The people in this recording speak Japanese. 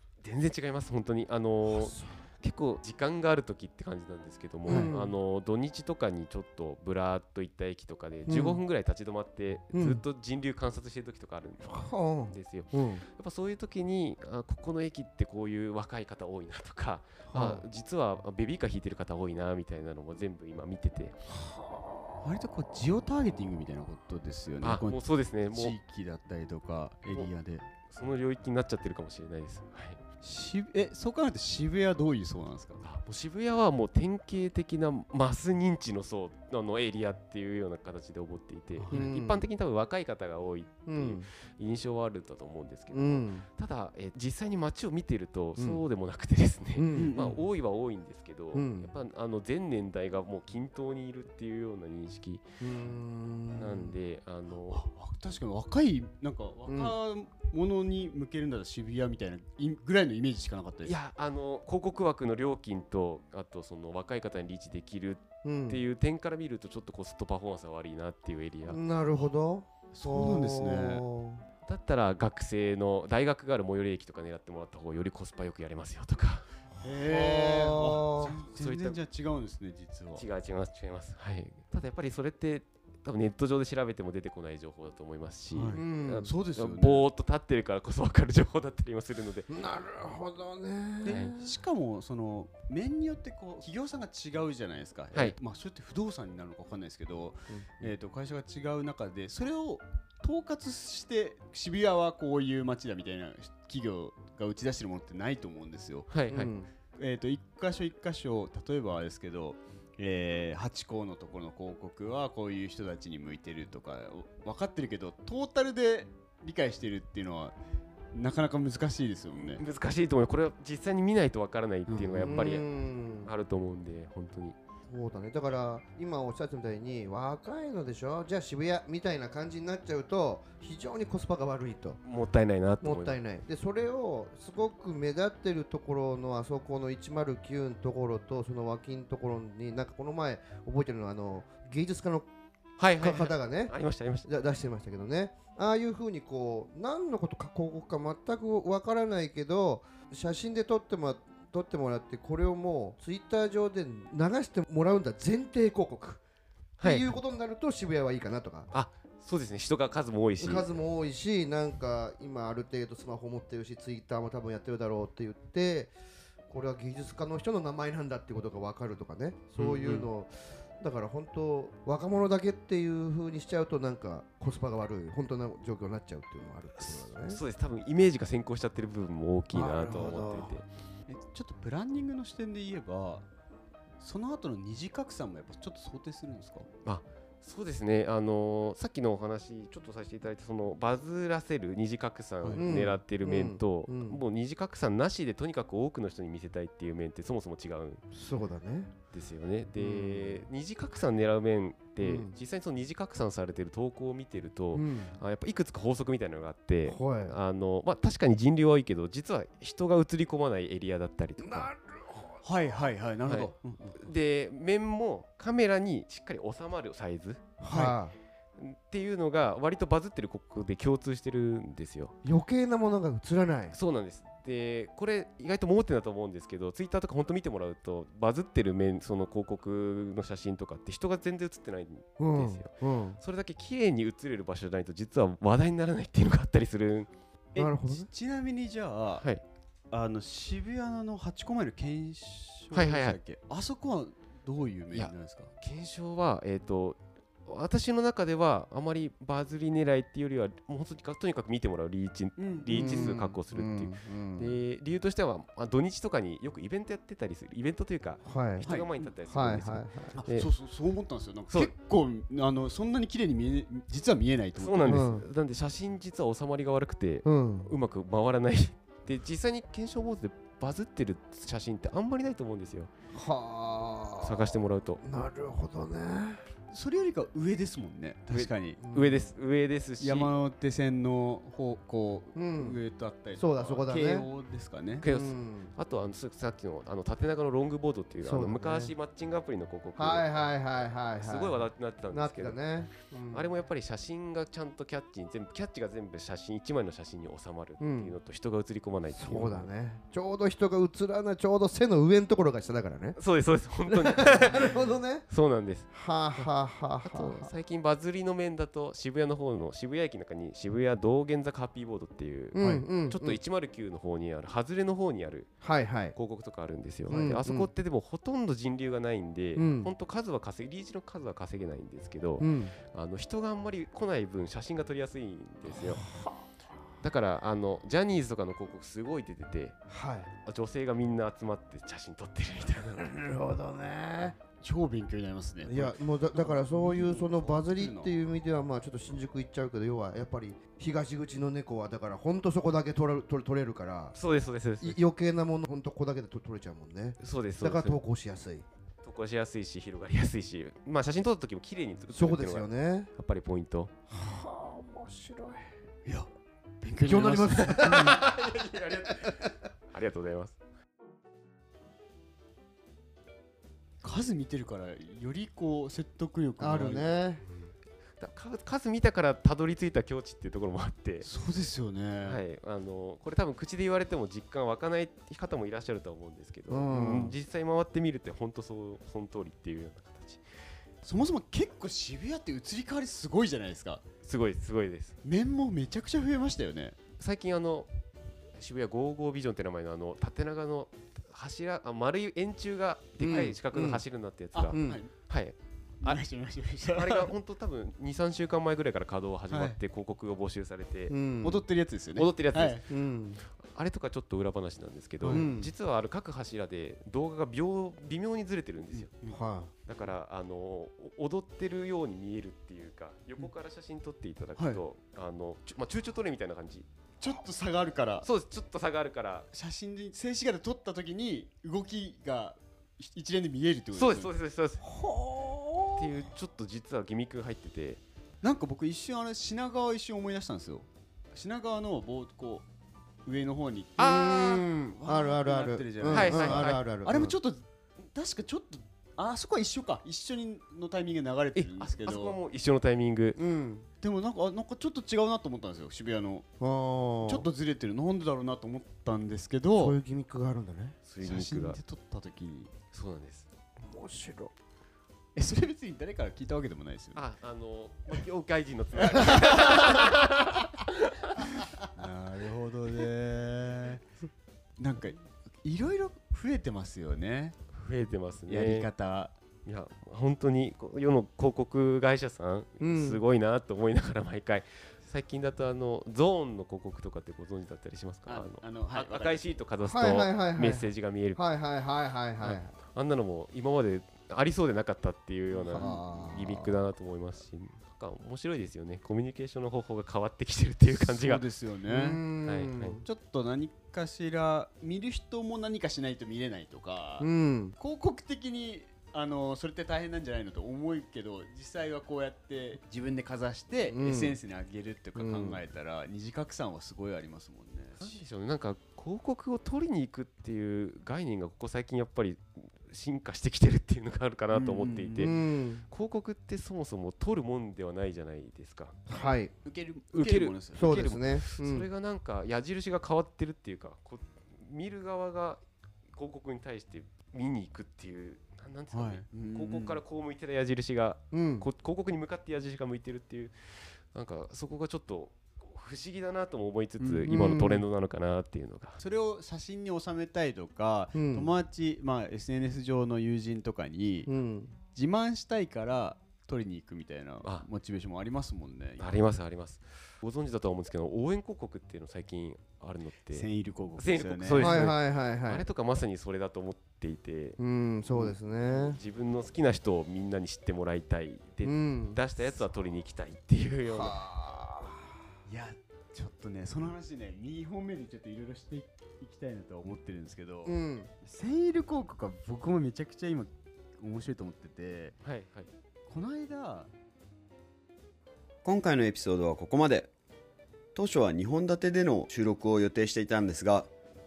全然違います本当にあのそう結構時間がある時って感じなんですけども、うんあの土日とかにちょっとぶらーっと行った駅とかでん15分ぐらい立ち止まって、うんずっと人流観察してる時とかあるんはですよ、あうんやっぱそういう時にあここの駅ってこういう若い方多いなとか、はあ実はベビーカー引いてる方多いなみたいなのも全部今見てて割とこうジオターゲティングみたいなことですよねあ。こものうそうですねもう地域だったりとかエリアで。その領域になっちゃってるかもしれないです、はい、しえそう考えると渋谷どういう層なんですかあもう渋谷はもう典型的なマス認知の層あのエリアっていうような形で思っていて、うん一般的に多分若い方が多いうん印象はあるんだと思うんですけど、うんただ、えー実際に街を見てるとうんそうでもなくてですね、うんまあ、多いは多いんですけど、うんやっぱあの全年代がもう均等にいるっていうような認識うんなんで、あのあわ確かに若いなんかうん若者に向けるんだったら渋谷みたいないぐらいのイメージしかなかったですいやあの広告枠の料金とあとその若い方にリーチできるうんっていう点から見るとちょっとコストパフォーマンスは悪いなっていうエリア、なるほどそうなんですねおだったら学生の大学がある最寄り駅とか狙ってもらった方がよりコスパよくやれますよとかへーあーあ全然じゃあ違うんですね実は違う違います違いますはいただやっぱりそれって多分ネット上で調べても出てこない情報だと思いますし、はーいうあんそうですよねぼーっと立ってるからこそ分かる情報だったりもするのでなるほどでねしかもその面によってこう企業さんが違うじゃないですか、はいえーまあ、それって不動産になるのか分かんないですけど、うんえー、と会社が違う中でそれを統括して渋谷はこういう街だみたいな企業が打ち出してるものってないと思うんですよ。 はいはい、うんえー、と一箇所一箇所例えばですけど、えー、ハチ公のところの広告はこういう人たちに向いてるとか分かってるけどトータルで理解してるっていうのはなかなか難しいですよね。難しいと思うこれは実際に見ないと分からないっていうのがやっぱうりんあると思うんで本当にそうだねだから今おっしゃってたみたいに若いのでしょじゃあ渋谷みたいな感じになっちゃうと非常にコスパが悪いともったいないなとも思っいまたすいないでそれをすごく目立ってるところのあそこの109のところとその脇のところになんかこの前覚えてるのはあの芸術家のはいはい、はい、方がねありましたありましただ出してましたけどねああいうふうにこう何のことか広告か全くわからないけど写真で撮ってもら撮ってもらってこれをもうツイッター上で流してもらうんだ前提広告、はいっていうことになると渋谷はいいかなとかそうですね人が数も多いし数も多いしなんか今ある程度スマホ持ってるしツイッターも多分やってるだろうって言ってこれは芸術家の人の名前なんだっていうことが分かるとかねそういうのを、だから本当若者だけっていう風にしちゃうとなんかコスパが悪い本当な状況になっちゃうっていうのもあるってことだね。そうです多分イメージが先行しちゃってる部分も大きいなとは思っていてえちょっとブランディングの視点で言えばその後の二次格差もやっぱちょっと想定するんですかそうですねあのーさっきのお話ちょっとさせていただいたそのバズらせる二次拡散はい狙ってる面と、うんうんもう二次拡散なしでとにかく多くの人に見せたいっていう面ってそもそも違うんそうだね。ですよねで、うん二次拡散狙う面って、うん実際にその二次拡散されてる投稿を見てると、ん。あやっぱいくつか法則みたいなのがあってはい。あの、まあ、確かに人流は多いけど実は人が映り込まないエリアだったりとかなるはいはいはいなるほど、うんで面もカメラにしっかり収まるサイズはっていうのが割とバズってる広告で共通してるんですよい。余計なものが映らない。そうなんですでこれ意外と盲点だと思うんですけどツイッターとか本当見てもらうとバズってる面その広告の写真とかって人が全然写ってないうん。ですようん。それだけ綺麗に写れる場所じゃないと実は話題にならないっていうのがあったりするえなるほどねちちなみにじゃあ、はいあの渋谷の八個前の検証はでしたっいけ、はいはいあそこはどういうメニューなんですか検証はえっ、と私の中ではあまりバズり狙いっていうよりはもう本当にかとにかく見てもらうリーチうんリーチ数確保するっていううん。うんで理由としては、まあ、土日とかによくイベントやってたりするイベントというかはい。はい人が前に立ったりするはんいですよ、はい。あえそうそうそう思ったんですよなんかそう結構あのそんなに綺麗に見え実は見えないとそ思うってなんです、うなんで写真実は収まりが悪くて、うん。うまく回らないで実際に検証坊主でバズってる写真ってあんまりないと思うんですよはあ探してもらうとなるほどねそれよりか上ですもんね確かに上です上ですし山手線の方向、うん上とあったりとかそうだそこだね慶応ですかねケオスうんあとはあのさっきのあの縦長のロングボードっていうそうだあのね昔マッチングアプリの広告、はいはいはいはいはいすごい話題になってたんでなすってけどたね、うんあれもやっぱり写真がちゃんとキャッチに全部キャッチが全部写真1枚の写真に収まるっていうのと人が写り込まないっていうのがそうだねちょうど人が映らないちょうど背の上のところが下だから ねそうですそうです 本当になるほどねそうなんですはあ、はあはあはああと最近バズりの面だと渋谷の方の渋谷駅の中に渋谷道玄坂ハッピーボードっていう、うんうんうんちょっと109の方にある外れの方にあるはいはい広告とかあるんですよ、うんであそこってでもほとんど人流がないんで、うんほんと数は稼ぎリーチの数は稼げないんですけど、うんあの人があんまり来ない分写真が撮りやすいんですよだからあのジャニーズとかの広告すごい出ててはい女性がみんな集まって写真撮ってるみたいな のなるほどね超勉強になりますねいやもうだだからそういうそのバズりっていう意味ではまあちょっと新宿行っちゃうけど要はやっぱり東口の猫はだからほんとそこだけ取れ取れ取れるからそうですそうですそうですい余計なものほんとここだけで取取れちゃうもんねそうですだからそう投で稿しやすいす投稿しやすいし広がりやすいしまあ写真撮った時も綺麗に写ってるってそいううのでがすよやねっぱりポイントいや勉強今日なりますありがとうございます数見てるからよりこう説得力があるねだ数数見たからたどり着いた境地っていうところもあってそうですよね、はい、あのこれ多分口で言われても実感湧かない方もいらっしゃると思うんですけど、うん実際回ってみると本当そうその通りっていうような形そもそも結構渋谷って移り変わりすごいじゃないですかすごいですすごいです面もめちゃくちゃ増えましたよね最近あの渋谷55ビジョンって名前のあの縦長の柱あ丸い円柱がでっかい四角の柱になったやつが、あ、うんはいはい、ありました見ました見ましあたれが本当多分23週間前ぐらいから稼働始まって広告が募集されて、うん踊ってるやつですよね踊ってるやつです、はいうんあれとかちょっと裏話なんですけど、うん実はある各柱で動画が秒微妙にずれてるんですよ、はだから、あのお踊ってるように見えるっていうか横から写真撮っていただくと、あのちょまあ、中長撮れみたいな感じちょっと差があるからそうですちょっと差があるから写真で静止画で撮った時に動きが一連で見えるってことそうでですすそよねうですそうですっていうちょっと実はギミックが入っててなんか僕一瞬あれ品川一瞬思い出したんですよ品川の棒こう上の方にあーーあるあるあるなってるじゃなうんいうんはいはあいるあるあるあれもちょっっと確かちょっとあそこは一緒か一緒にのタイミングで流れてえるんあですけあそこはどもう一緒のタイミングとうんでもなんかあなんかちょっと違うなと思ったんですよ渋谷のちょちょっとずれてるなんでだろうなと思ったんですけそういどうギミックがあるんだねそういうギ写真ミックがで撮った時にそうなんです面白いえそれ別に誰から聞いたわけでもないですよねああのまあ業界人のつながりなるほどね。 なんかいろいろ増えてますよね。増えてますねやり方。いや本当にこう世の広告会社さん、うんすごいなと思いながら毎回最近だとあのゾーンの広告とかってご存知だったりしますかあののあ赤いシートかざすとはいはいはいはいメッセージが見えるはいはいはいはいははいいあんなのも今までありそうでなかったっていうようなはあギミックだなと思いますしなんか面白いですよねコミュニケーションの方法が変わってきてるっていう感じがそうですうよーね。んはいはいちょっと何かしら見る人も何かしないと見れないとかう、ん広告的に。あのそれって大変なんじゃないのと思うけど実際はこうやって自分でかざして、うん SNS に上げるとか考えたら、二次拡散はすごいありますもんね。なんでしょうねなんか広告を取りに行くっていう概念がここ最近やっぱり進化してきてるっていうのがあるかなと思っていて、ううん広告ってそもそも取るもんではないじゃないですか、はい受ける受けるものですよねそうですねそれがなんか矢印が変わってるっていうかこ見る側が広告に対して見に行くっていうなんなんですかね、うん広告からこう向いてた矢印が、うんこ広告に向かって矢印が向いてるっていうなんかそこがちょっと不思議だなとも思いつつ、うん今のトレンドなのかなっていうのが、それを写真に収めたいとか、うん友達、まあ、SNS 上の友人とかにうん自慢したいから取りに行くみたいなあモチベーションもありますもんね。ありますありますご存知だとは思うんですけど応援広告っていうの最近あるのって、センイル広告センでイすよル広ね。告そうですはねいはいはいはあれいとかまさにそれだと思っていて、うんそうですね自分の好きな人をみんなに知ってもらいたいで、うん出したやつは取りに行きたいっていうようなはあいやちょっとねその話ね2本目でちょっといろいろしていきたいなとは思ってるんですけど、うんセンイル広告は僕もめちゃくちゃ今面白いと思っててはいはいこの間今回のエピソードはここまで当初は2本立てでの収録を予定していたんですが